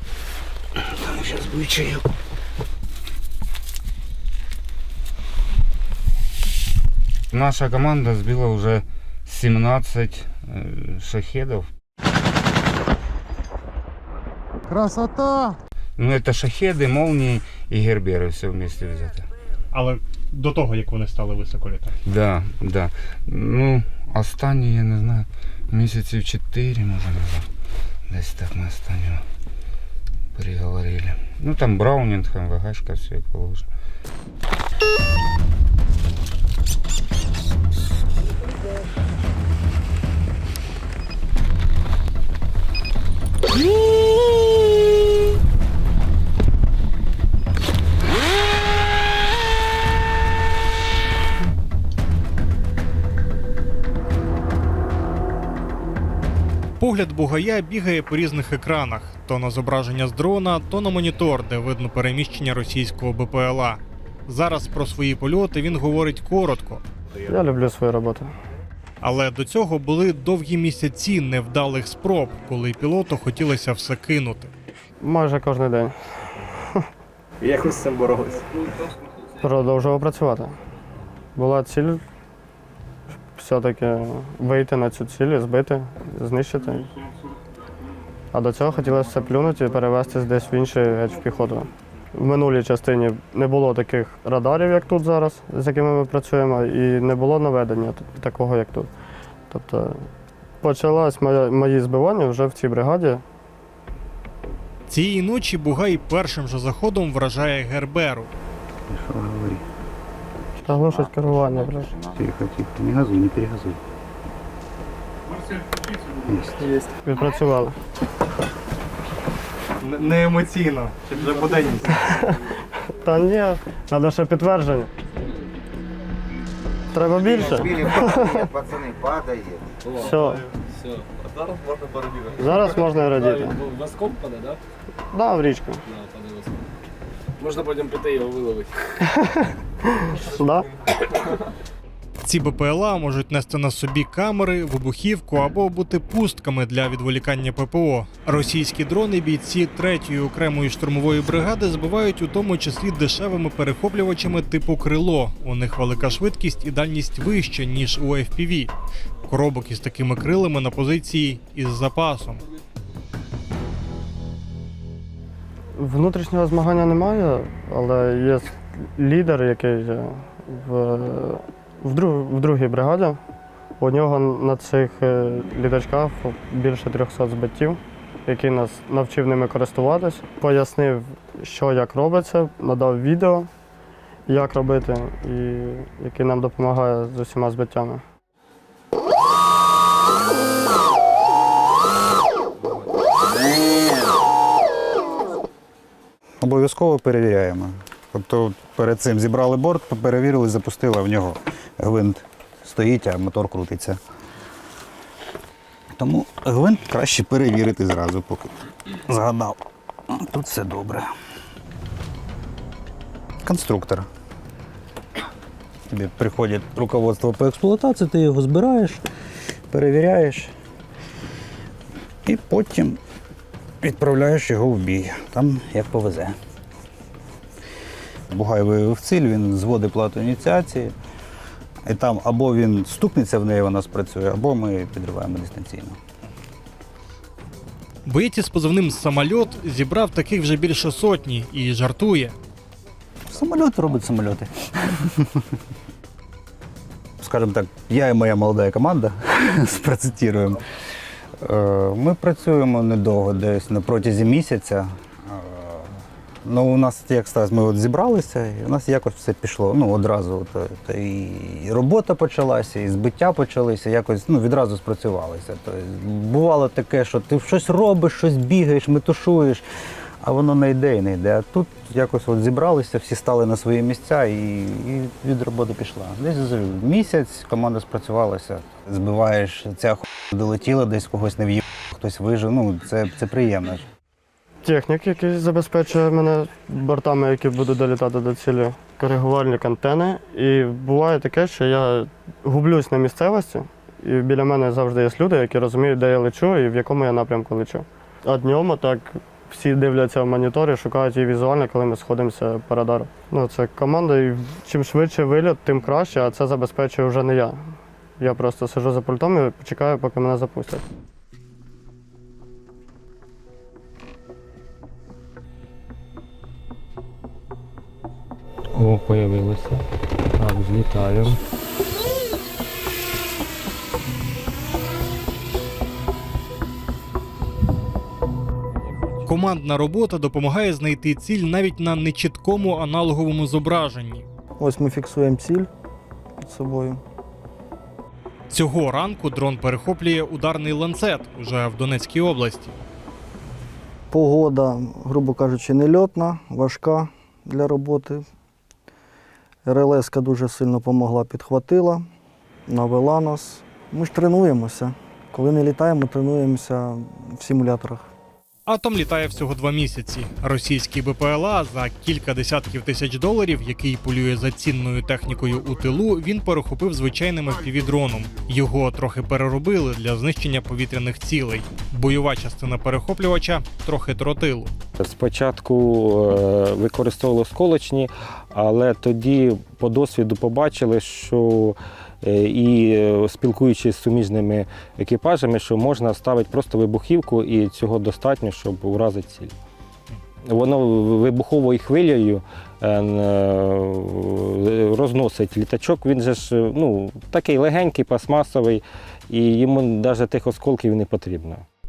Наша команда збила вже 17 е, шахедів. Красота! Ну, це шахеди, молнії і гербери все вместе взято. Але до того, як вони стали високо літати. Да, да. Ну, останні, я не знаю, місяців 4, може, назад. Десь так ми останнього переговорили. Ну там Браунінг, МВГшка, все як положено. Погляд бугая бігає по різних екранах: то на зображення з дрона, то на монітор, де видно переміщення російського БПЛА. Зараз про свої польоти він говорить коротко, Я люблю свою роботу. але до цього були довгі місяці невдалих спроб, коли пілоту хотілося все кинути. Майже кожен день. Як ви з цим боролись? Продовжував працювати. Була ціль все-таки вийти на цю ціль, збити, знищити. А до цього хотілося плюнути і перевестись десь в інший геть в піхоту. В минулій частині не було таких радарів, як тут зараз, з якими ми працюємо, і не було наведення такого, як тут. Тобто почалось моє, мої збивання вже в цій бригаді. Цієї ночі Бугай першим же заходом вражає Герберу. Що говори? Та керування. вже. Тихо, тихо. Не газуй, не перегазуй. Есть. Відпрацювали. Не емоційно, чи вже буденність. Та ні, треба ще підтвердження. Треба більше. Пацани, падає. Все. Все. А зараз можна перевірити. Зараз можна і радіти. В оскоп паде, так? Да, в річку. Да, паде в оскоп. Можна потім піти його виловити. Да. Ці БПЛА можуть нести на собі камери, вибухівку або бути пустками для відволікання ППО. Російські дрони бійці 3-ї окремої штурмової бригади збивають у тому числі дешевими перехоплювачами типу крило. У них велика швидкість і дальність вища ніж у FPV. Коробок із такими крилами на позиції із запасом. Внутрішнього змагання немає, але є лідер, який е, в, в, друг, в другій бригаді. У нього на цих е, літачках більше 300 збиттів, який нас навчив ними користуватись, пояснив, що як робиться, надав відео, як робити, і який нам допомагає з усіма збиттями. Обов'язково перевіряємо. Тобто перед цим зібрали борт, перевірили, запустили, в нього гвинт стоїть, а мотор крутиться. Тому гвинт краще перевірити зразу, поки згадав. Тут все добре. Конструктор. Тобі приходить руководство по експлуатації, ти його збираєш, перевіряєш і потім відправляєш його в бій. Там як повезе. Бугай виявив ціль, він зводить плату ініціації. І там або він стукнеться в неї, вона спрацює, або ми підриваємо дистанційно. Боєць із позивним самольот зібрав таких вже більше сотні і жартує. Самоліт робить самоліти. Скажімо так, я і моя молода команда процитіруємо. Е, Ми працюємо недовго, десь на протязі місяця. Е, Ну, у нас як сталося, ми от зібралися, і у нас якось все пішло. Ну, одразу от, е, і робота почалася, і збиття почалися, якось ну, відразу спрацювалися. Тобто, бувало таке, що ти щось робиш, щось бігаєш, метушуєш, а воно не йде і не йде. А тут якось от зібралися, всі стали на свої місця і, і від роботи пішла. Десь за місяць команда спрацювалася. Збиваєш, ця ху долетіла, десь когось не в'їв, хтось вижив. Ну, це, це приємно. Технік, який забезпечує мене бортами, які будуть долітати до цілі, коригувальник антени. І буває таке, що я гублюсь на місцевості, і біля мене завжди є люди, які розуміють, де я лечу і в якому я напрямку лечу. А днем так всі дивляться в монітори, шукають її візуально, коли ми сходимося по радару. Ну, це команда, і чим швидше виліт, тим краще, а це забезпечує вже не я. Я просто сижу за пультом і чекаю, поки мене запустять. О, появилося. Так, злітаю. Командна робота допомагає знайти ціль навіть на нечіткому аналоговому зображенні. Ось ми фіксуємо ціль під собою. Цього ранку дрон перехоплює ударний ланцет уже в Донецькій області. Погода, грубо кажучи, нельотна, важка для роботи. РЛС дуже сильно допомогла, підхватила, навела нас. Ми ж тренуємося. Коли не літаємо, тренуємося в симуляторах. Атом літає всього два місяці. Російський БПЛА за кілька десятків тисяч доларів, який полює за цінною технікою у тилу, він перехопив звичайним FPV-дроном. Його трохи переробили для знищення повітряних цілей. Бойова частина перехоплювача трохи тротилу. Спочатку е, використовували сколочні, але тоді по досвіду побачили, що і е, спілкуючись з суміжними екіпажами, що можна ставити просто вибухівку, і цього достатньо, щоб уразити ціль. Воно вибуховою хвилею е, е, розносить літачок. Він же ж е, ну, такий легенький, пластмасовий, і йому навіть тих осколків не потрібно.